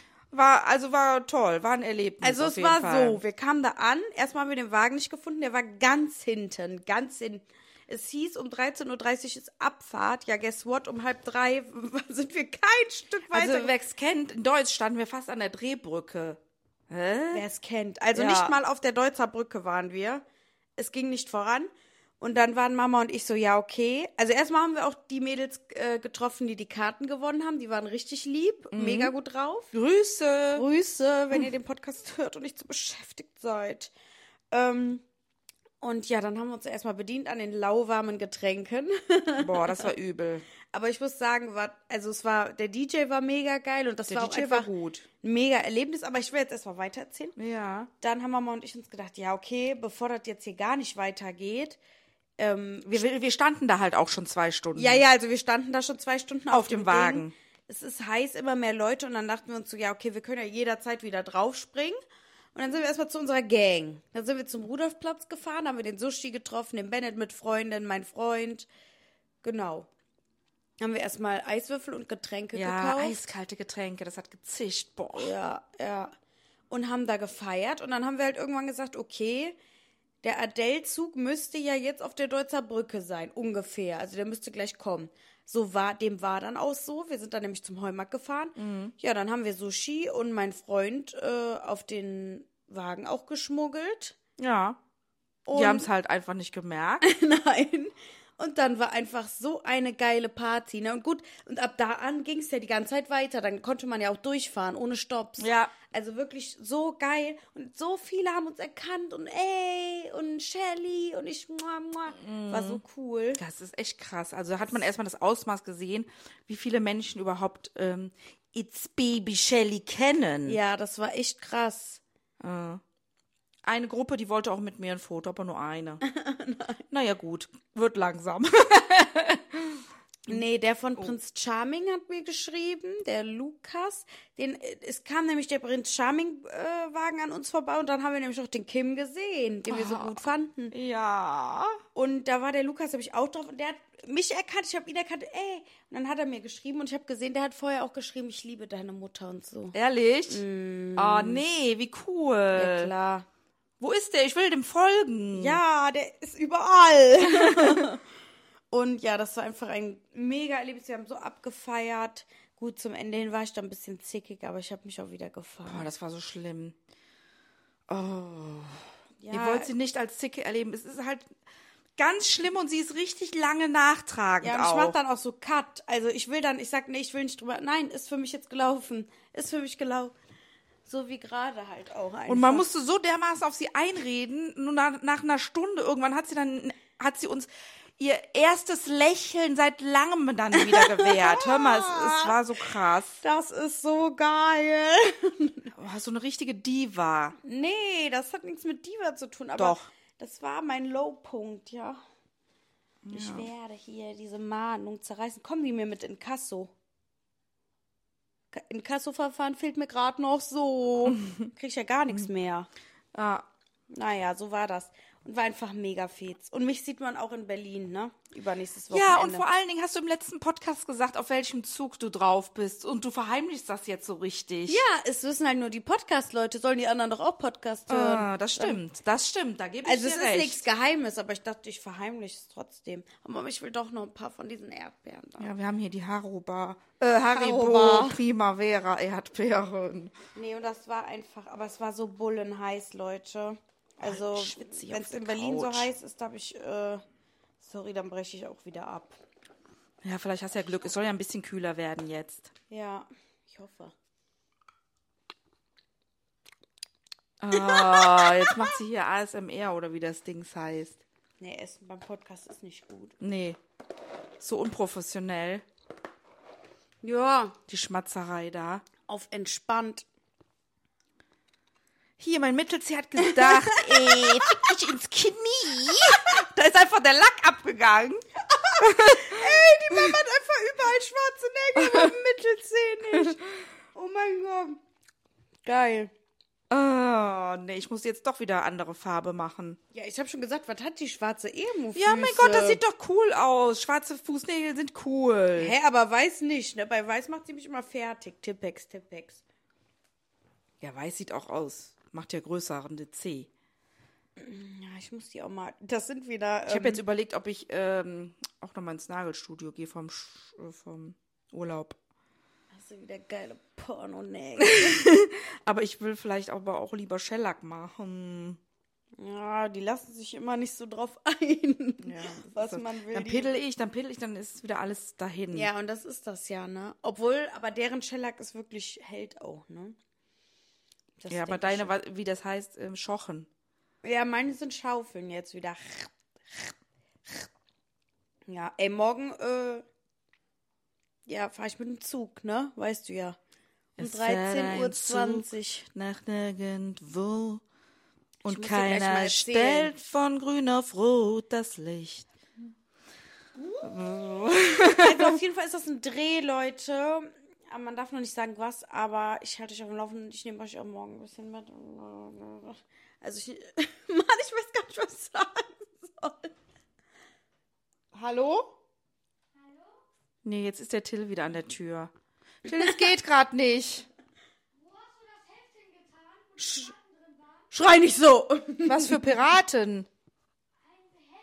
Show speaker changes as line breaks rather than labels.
war, also war toll, war ein Erlebnis.
Also
auf
es
jeden
war
Fall.
so, wir kamen da an, erstmal haben wir den Wagen nicht gefunden, der war ganz hinten, ganz hinten. Es hieß, um 13.30 Uhr ist Abfahrt. Ja, guess what? Um halb drei sind wir kein Stück weiter.
Also, wer es kennt, in Deutsch standen wir fast an der Drehbrücke.
wer es kennt. Also
Ja.
nicht mal auf der Deutzer Brücke waren wir. Es ging nicht voran. Und dann waren Mama und ich so, ja, okay. Also erstmal haben wir auch die Mädels äh, getroffen, die die Karten gewonnen haben. Die waren richtig lieb, mega gut drauf.
Grüße.
Grüße,
Hm.
wenn ihr den Podcast hört und nicht so beschäftigt seid. Ähm, und ja, dann haben wir uns erstmal bedient an den lauwarmen Getränken.
Boah, das war übel.
Aber ich muss sagen, war, also es war, der DJ war mega geil und das
Der
war auch
DJ war
einfach
gut.
ein mega Erlebnis. Aber ich will jetzt erstmal weitererzählen.
Ja.
Dann haben Mama und ich uns gedacht, ja, okay, bevor das jetzt hier gar nicht weitergeht. ähm,
Wir, wir wir standen da halt auch schon zwei Stunden.
Ja, ja, also wir standen da schon zwei Stunden auf,
Auf dem Wagen.
Ding. Es ist heiß, immer mehr Leute und dann dachten wir uns so, ja, okay, wir können ja jederzeit wieder draufspringen. Und dann sind wir erstmal zu unserer Gang. Dann sind wir zum Rudolfplatz gefahren, haben wir den Sushi getroffen, den Bennett mit Freundin, mein Freund. Genau. Haben wir erstmal Eiswürfel und Getränke
Ja,
gekauft.
eiskalte Getränke, das hat gezischt. Boah.
Ja, ja. Und haben da gefeiert. Und dann haben wir halt irgendwann gesagt, okay, der Adele-Zug müsste ja jetzt auf der Deutzer Brücke sein, ungefähr. Also der müsste gleich kommen. So war, dem war dann auch so. Wir sind dann nämlich zum Heumarkt gefahren. Ja, dann haben wir Sushi und mein Freund äh, auf den Wagen auch geschmuggelt.
Ja.
Und
Die haben es halt einfach nicht gemerkt.
Nein. Und dann war einfach so eine geile Party. Ne? Und gut, und ab da an ging es ja die ganze Zeit weiter. Dann konnte man ja auch durchfahren, ohne Stopps.
Ja.
Also wirklich so geil. Und so viele haben uns erkannt. Und ey, und Shelly und ich. Mua, mua. War so cool.
Das ist echt krass. Also hat man erstmal das Ausmaß gesehen, wie viele Menschen überhaupt ähm, It's Baby Shelly kennen.
Ja, das war echt krass.
Eine Gruppe, die wollte auch mit mir ein Foto, aber nur eine. naja, gut. Wird langsam.
Nee, der von Prinz Charming hat mir geschrieben, der Lukas. Den, äh, es kam nämlich der Prinz Charming-Wagen an uns vorbei und dann haben wir nämlich auch den Kim gesehen, den wir so gut fanden.
ja.
Und da war der Lukas nämlich auch drauf und der hat mich erkannt, ich habe ihn erkannt, ey. Und dann hat er mir geschrieben und ich habe gesehen, der hat vorher auch geschrieben, ich liebe deine Mutter und so.
Äh. Ehrlich? Oh nee, wie cool.
Ja, klar.
Wo ist der? Ich will dem folgen.
Ja, der ist überall. und ja, das war einfach ein mega Erlebnis. Wir haben so abgefeiert. Gut, zum Ende hin war ich dann ein bisschen zickig, aber ich habe mich auch wieder
Oh,
gefahren.
das war so schlimm.
Ja,
Ihr wollt sie nicht als Zicke erleben. Es ist halt ganz schlimm und sie ist richtig lange nachtragend
Ja, und
auch.
ich mach dann auch so Cut. Also ich will dann, ich sag, nee, ich will nicht drüber. Nein, ist für mich jetzt gelaufen. Ist für mich gelaufen. So wie gerade halt auch einfach.
und man musste so dermaßen auf sie einreden. Nur nach, nach einer Stunde irgendwann hat sie dann hat sie uns ihr erstes Lächeln seit langem dann wieder gewährt. Hör mal, es, es war so krass.
Das ist so geil.
Oh, so eine richtige Diva.
nee, das hat nichts mit Diva zu tun, aber
Doch.
das war mein Lowpunkt, ja. Ich werde hier diese Mahnung zerreißen. Kommen die mir mit in Kasso? In Kasso-Verfahren fehlt mir gerade noch so. Krieg ich ja gar nichts mehr.
Ja.
Naja, so war das. Und war einfach mega fetz. Und mich sieht man auch in Berlin, ne? Übernächstes Wochenende.
Ja, und vor allen Dingen hast du im letzten Podcast gesagt, auf welchem Zug du drauf bist. Und du verheimlichst das jetzt so richtig.
Ja, es wissen halt nur die Podcast-Leute. Sollen die anderen doch auch Podcast hören?
Ah, das stimmt, das stimmt, da gebe ich
also,
dir
es ist
recht.
nichts Geheimes, aber ich dachte, ich verheimliche es trotzdem. Aber ich will doch noch ein paar von diesen Erdbeeren da.
Ja, wir haben hier die Haruba, äh, Haribo
Haruba.
Primavera Erdbeeren.
Nee, und das war einfach, aber es war so bullenheiß, Leute. Also,
schwitze ich
wenn
auf
es
der
in Berlin
Couch.
so heiß ist, habe ich, äh, sorry, dann breche ich auch wieder ab.
Ja, vielleicht hast du ja Glück, es soll ja ein bisschen kühler werden jetzt.
Ja, ich hoffe.
Ah, jetzt macht sie hier ASMR oder wie das Ding heißt.
Nee, Essen beim Podcast ist nicht gut.
Nee, so unprofessionell,
Ja,
die Schmatzerei da.
auf entspannt.
Hier, mein Mittelzeh hat gedacht, ey, fick dich ins Knie. Da ist einfach der Lack abgegangen.
Die Mama hat einfach überall schwarze Nägel beim Mittelzeh nicht. Oh mein Gott. Geil.
Oh, nee, ich muss jetzt doch wieder andere Farbe machen.
Ja, ich habe schon gesagt, was hat die schwarze emu
Ja, mein Gott, das sieht doch cool aus. Schwarze Fußnägel sind cool.
Hä, aber weiß nicht, ne? Bei weiß macht sie mich immer fertig. Tippex, Tippex.
Ja, weiß sieht auch aus. Macht ja größeren C.
Ja, ich muss die auch mal. Das sind wieder. ähm,
Ich habe jetzt überlegt, ob ich ähm, auch nochmal ins Nagelstudio gehe vom, Sch- äh, vom Urlaub.
Das sind wieder geile Porno-Nägel.
Aber ich will vielleicht aber auch lieber Shellack machen.
ja, die lassen sich immer nicht so drauf ein, was
So,
man will.
Dann
die-
pedel ich, dann pedel ich, dann ist wieder alles dahin.
Ja, und das ist das ja, ne? Obwohl, aber deren Shellac ist wirklich hält auch, ne? Das
ja aber
denk ich
deine, wa- wie das heißt, ähm, Schochen.
Ja, meine sind Schaufeln jetzt wieder. Ja, ey, morgen, äh, ja, fahre ich mit dem Zug, ne? Weißt du ja. Um
Es fährt ein
13.20 Uhr.
Nach nirgendwo.
Ich
Und
muss dir gleich mal
keiner
erzählen.
stellt von grün auf rot das Licht.
Also auf jeden Fall ist das ein Dreh, Leute. Aber man darf noch nicht sagen, was, aber ich halte euch auf dem Laufenden. Ich nehme euch auch morgen ein bisschen mit. Also ich. Mann, ich weiß gar nicht, was ich sagen soll. Hallo?
Nee, jetzt ist der Till wieder an der Tür. Till, es geht gerade nicht.
Schrei nicht so!
Was für Piraten?